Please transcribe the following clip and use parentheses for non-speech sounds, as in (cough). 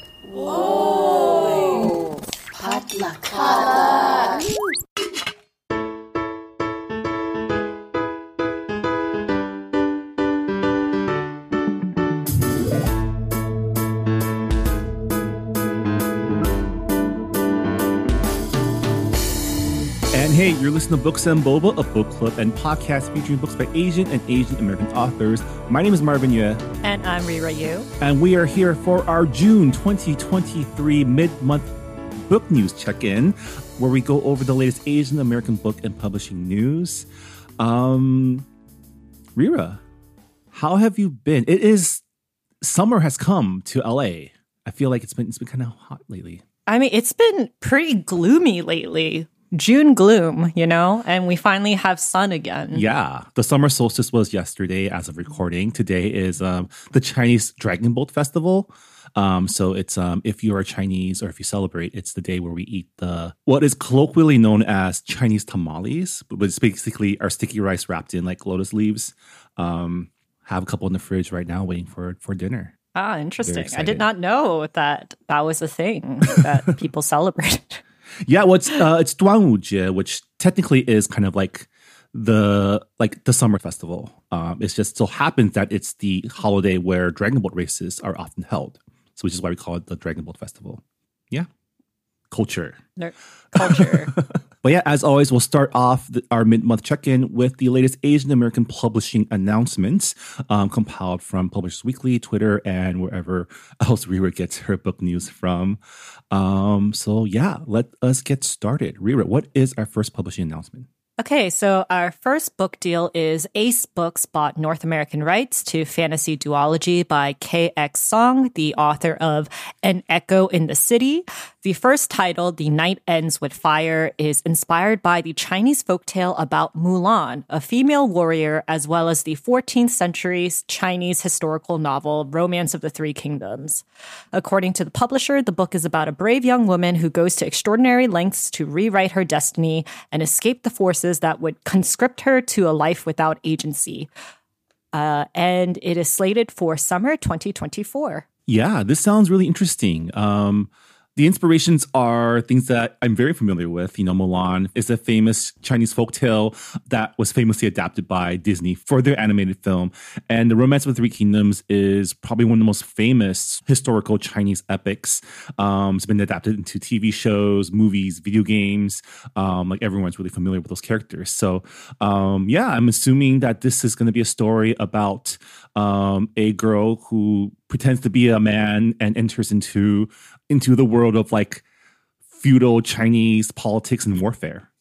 Whoa! Potluck. You're listening to Books and Boba, a book club and podcast featuring books by Asian and Asian American authors. My name is Marvin Yueh, And I'm Reera Yoo. and we are here for our June 2023 mid-month book news check-in, where we go over the latest Asian American book and publishing news. Um, Reera, how have you been? It is summer has come to LA. I feel like it's been it's been kind of hot lately. I mean, it's been pretty gloomy lately. June gloom, you know, and we finally have sun again. Yeah, the summer solstice was yesterday as of recording. Today is um, the Chinese Dragon Boat Festival. Um, so it's um, if you are Chinese or if you celebrate, it's the day where we eat the what is colloquially known as Chinese tamales, but it's basically our sticky rice wrapped in like lotus leaves. Um, have a couple in the fridge right now, waiting for for dinner. Ah, interesting. I did not know that that was a thing that (laughs) people celebrated. Yeah, what's well, it's uh, it's Duanwujie, which technically is kind of like the like the summer festival. Um, it just so happens that it's the holiday where dragon boat races are often held, so which is why we call it the Dragon Boat Festival. Yeah, culture. Ner- Culture. (laughs) But yeah, as always, we'll start off the, our mid-month check-in with the latest Asian American publishing announcements, um, compiled from Publishers Weekly, Twitter, and wherever (laughs) else Reera gets her book news from. Um, so yeah, let us get started. Reera, what is our first publishing announcement? Okay, so our first book deal is Ace Books bought North American rights to Fantasy Duology by K.X. Song, the author of An Echo in the City. The first title, The Night Ends with Fire, is inspired by the Chinese folktale about Mulan, a female warrior, as well as the 14th century Chinese historical novel Romance of the Three Kingdoms. According to the publisher, the book is about a brave young woman who goes to extraordinary lengths to rewrite her destiny and escape the forces that would conscript her to a life without agency. Uh, and it is slated for summer 2024. Yeah, this sounds really interesting. Um, the inspirations are things that I'm very familiar with. You know, Mulan is a famous Chinese folktale that was famously adapted by Disney for their animated film. And The Romance of the Three Kingdoms is probably one of the most famous historical Chinese epics. Um, it's been adapted into TV shows, movies, video games. Um, like everyone's really familiar with those characters. So, um, yeah, I'm assuming that this is going to be a story about um, a girl who pretends to be a man and enters into into the world of like feudal Chinese politics and warfare.